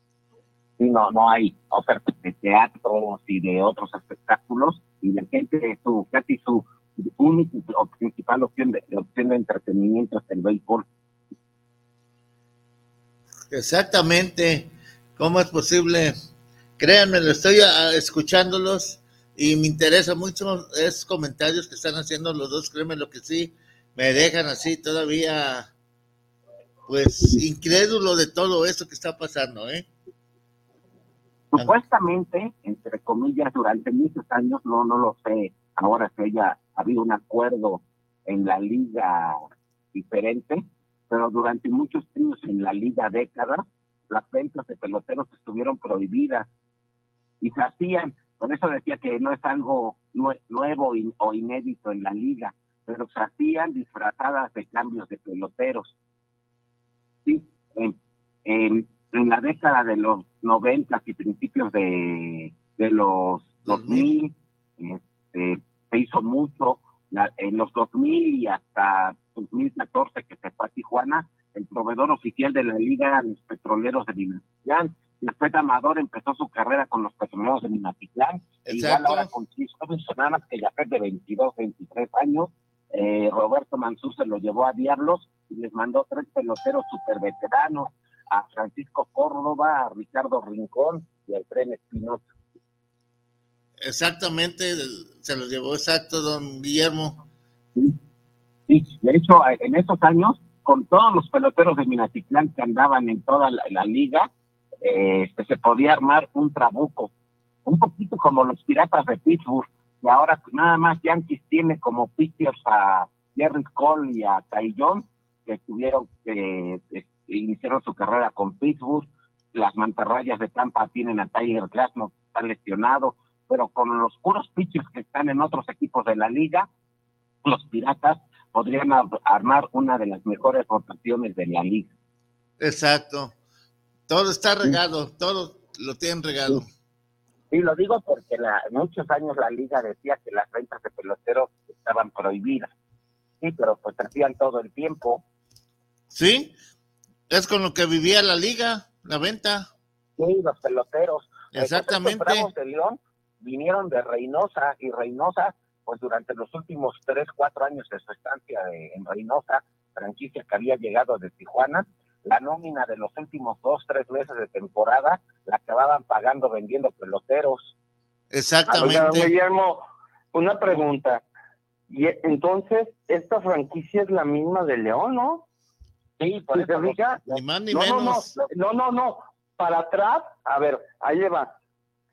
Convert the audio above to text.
Y no, no hay oferta de teatros y de otros espectáculos. Y la gente, su, casi su única o principal opción de, opción de entretenimiento es el béisbol. Exactamente. ¿Cómo es posible? Créanme, lo estoy ah, escuchándolos y me interesa mucho esos comentarios que están haciendo los dos. Créanme lo que sí, me dejan así todavía, pues, incrédulo de todo esto que está pasando, ¿eh? Supuestamente, entre comillas, durante muchos años, no, no lo sé, ahora que haya habido un acuerdo en la liga diferente, pero durante muchos años en la liga década, las ventas de peloteros estuvieron prohibidas y se hacían, por eso decía que no es algo nuevo o inédito en la liga, pero se hacían disfrazadas de cambios de peloteros. Sí, en, la década de los noventas y principios de, de los 2000, este, se hizo mucho. en los 2000 y hasta 2014 que se fue a Tijuana, el proveedor oficial de la liga los petroleros de Minatitlán. Después Amador empezó su carrera con los petroleros de Minatitlán. Igual ahora con Chris Robinson, que ya es de 22, 23 años. Eh, Roberto Mansur se lo llevó a Diablos y les mandó tres peloteros super veteranos, a Francisco Córdoba, a Ricardo Rincón y al Tren Espinosa. Exactamente, se los llevó exacto, don Guillermo. Sí, de hecho, en esos años, con todos los peloteros de Minatitlán que andaban en toda la, liga, eh, se podía armar un trabuco, un poquito como los piratas de Pittsburgh, y ahora nada más Yankees tiene como pitchers a Jerry Cole y a Ty Jones, que tuvieron que iniciaron su carrera con Pittsburgh, las mantarrayas de Tampa tienen a Tyler Glasnow, está lesionado, pero con los puros pitchers que están en otros equipos de la liga, los Piratas podrían armar una de las mejores rotaciones de la liga. Exacto. Todo está regado, todo lo tienen regado. Sí, lo digo porque la, muchos años la liga decía que las rentas de peloteros estaban prohibidas. Sí, pero pues hacían todo el tiempo. Sí, es con lo que vivía la liga, la venta. Sí, los peloteros. Exactamente. de León vinieron de Reynosa y Reynosa, pues durante los últimos tres, cuatro años de su estancia en Reynosa, franquicia que había llegado de Tijuana, la nómina de los últimos dos, tres meses de temporada la acababan pagando vendiendo peloteros. Exactamente. Guillermo, una pregunta. Y entonces, esta franquicia es la misma de León, ¿no? Sí, por eso. Ni más ni no, menos. No, no, no, no. Para atrás, a ver, ahí le va.